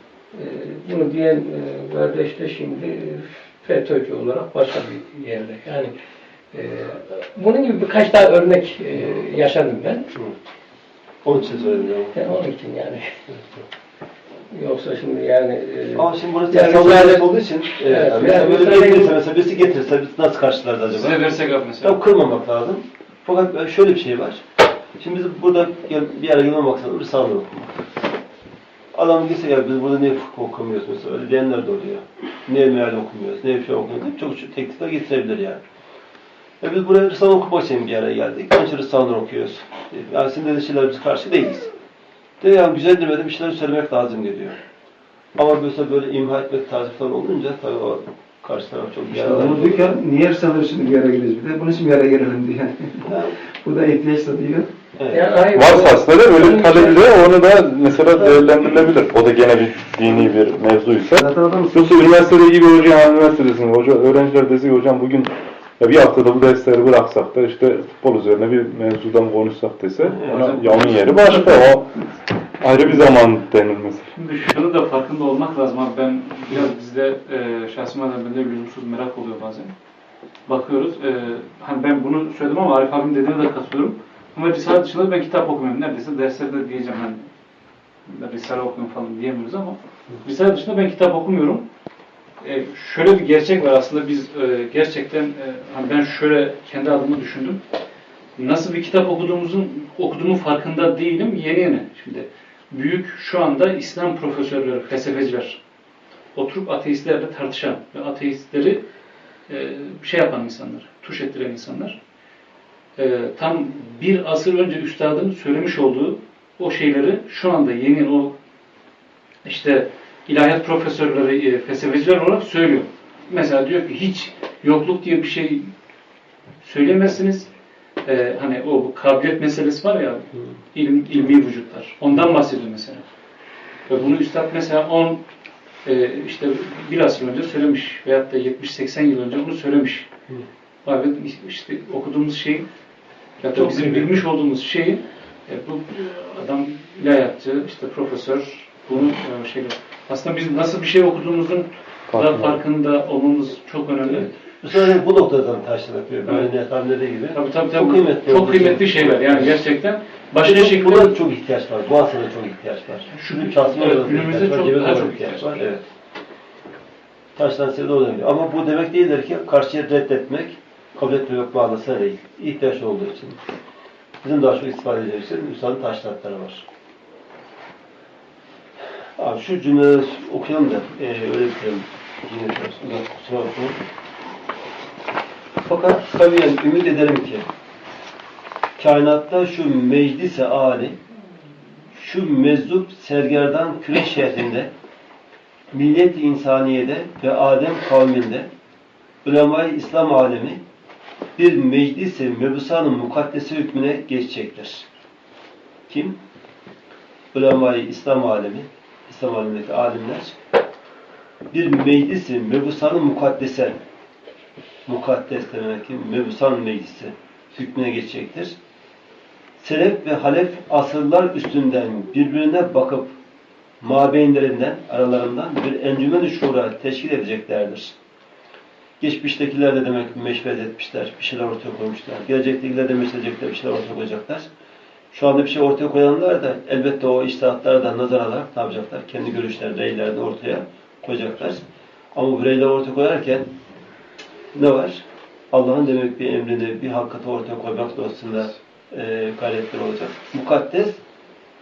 E, bunu diyen e, kardeş de şimdi e, FETÖ'cü olarak başka bir yerde. Yani e, bunun gibi birkaç daha örnek e, yaşadım ben. Onun için söyledim ya. Yani onun için yani. Yoksa şimdi yani e, Ama şimdi burası Yani Risale- olduğu için e, Evet, mesela yani böyle Risale- getirirse mesela birisi getirirse biz nasıl karşılarız acaba? Size versek abi mesela. Tabii kırmamak lazım. Fakat şöyle bir şey var. Şimdi biz burada gel- bir yere gelme maksadı Nur okumak. Adam dese ya biz burada niye fıkıh okumuyoruz mesela öyle diyenler de oluyor. Niye meal okumuyoruz, niye bir şey okumuyoruz çok teklifler getirebilir yani. E biz buraya Risale okumak için bir yere geldik. Onun için okuyoruz. Yani sizin dediğiniz şeyler biz karşı değiliz. De yani güzeldirmede bir şeyler söylemek lazım geliyor. Ama böyle böyle imha etmek tarzı falan olunca tabii o karşı taraf çok İşte diyor ki ya, niye sanır şimdi bir yere gireceğiz bir de bunun için bir yere girelim diye. Bu da ihtiyaç da diyor. Evet. yani Varsa aslında öyle bir Onun talebiyle onu da mesela değerlendirilebilir. O da gene bir dini bir mevzuysa. Yoksa üniversitede gibi hoca, yani üniversitedesin hoca, öğrenciler dese ki hocam bugün ya bir haftada bu dersleri bıraksak da işte futbol üzerine bir mevzudan konuşsak dese ona ya onun yeri başka o ayrı bir zaman denilmesi. Şimdi şunu da farkında olmak lazım abi. Ben biraz bizde e, şahsıma da bende merak oluyor bazen. Bakıyoruz. E, hani ben bunu söyledim ama Arif abim dediğine de katılıyorum. Ama Risale dışında ben kitap okumuyorum. Neredeyse derslerde diyeceğim hani ben Risale okuyorum falan diyemiyoruz ama Risale dışında ben kitap okumuyorum. E, şöyle bir gerçek var aslında biz e, gerçekten e, hani ben şöyle kendi adımı düşündüm. Nasıl bir kitap okuduğumuzun okuduğumun farkında değilim yeni yeni. Şimdi büyük şu anda İslam profesörleri, felsefeciler oturup ateistlerle tartışan ve ateistleri e, şey yapan insanlar, tuş ettiren insanlar. Tam bir asır önce üstadın söylemiş olduğu o şeyleri şu anda yeni o işte ilahiyat profesörleri, e, felsefeciler olarak söylüyor. Mesela diyor ki hiç yokluk diye bir şey söyleyemezsiniz. E, hani o bu kabiliyet meselesi var ya, ilim, ilmi vücutlar. Ondan bahsediyor mesela. Ve bunu üstad mesela 10 e, işte bir asır önce söylemiş veyahut da 70-80 yıl önce bunu söylemiş. Abi işte okuduğumuz şey ya da bizim bilmiş olduğumuz şeyi e, bu adam ilahiyatçı, işte profesör bunu e, şeyler. Aslında biz nasıl bir şey okuduğumuzun da Farkında. farkında olmamız çok önemli. Evet. Bu noktadan taşlamak yapıyor. Böyle Nihat dediği gibi. Tabii tabii tabii. Çok kıymetli. Çok kıymetli şeyler yani gerçekten. Başka Başka şekilde Buna çok ihtiyaç var. Bu asırda çok ihtiyaç var. Şu- Şasmaya evet, çok günümüzde ihtiyaç var. çok cebe daha çok ihtiyaç var. Evet. taştan olabilir. Ama bu demek değildir ki karşıya reddetmek, kabul etmemek manasına değil. İhtiyaç olduğu için. Bizim daha çok istifade edeceğimiz için Müslümanın taşlatları var. Abi şu cümleleri okuyalım da e, öyle bitirelim. Yine uzak kusura bakmayın. Fakat tabiyen ümit ederim ki kainatta şu meclise âli şu mezzup sergerdan küre şehrinde millet insaniyede ve Adem kavminde ulema-i İslam alemi bir meclisi mebusanın mukaddesi hükmüne geçecektir. Kim? Ulema-i İslam alemi, İslam alemindeki alimler bir meclisi mebusanın mukaddese mukaddes demek ki mebusan meclisi hükmüne geçecektir. Selef ve halef asırlar üstünden birbirine bakıp mabeyinlerinden, aralarından bir encümen-i şura teşkil edeceklerdir. Geçmiştekiler de demek meşveret etmişler, bir şeyler ortaya koymuşlar. Gelecektekiler de meşvedecekler, bir şeyler ortaya koyacaklar. Şu anda bir şey ortaya koyanlar da elbette o iştahatları da nazar alarak ne yapacaklar? Kendi görüşler, reylerini ortaya koyacaklar. Ama bu reyleri ortaya koyarken ne var? Allah'ın demek bir emrini, bir hakikati ortaya koymak doğrultusunda e, gayretler olacak. Mukaddes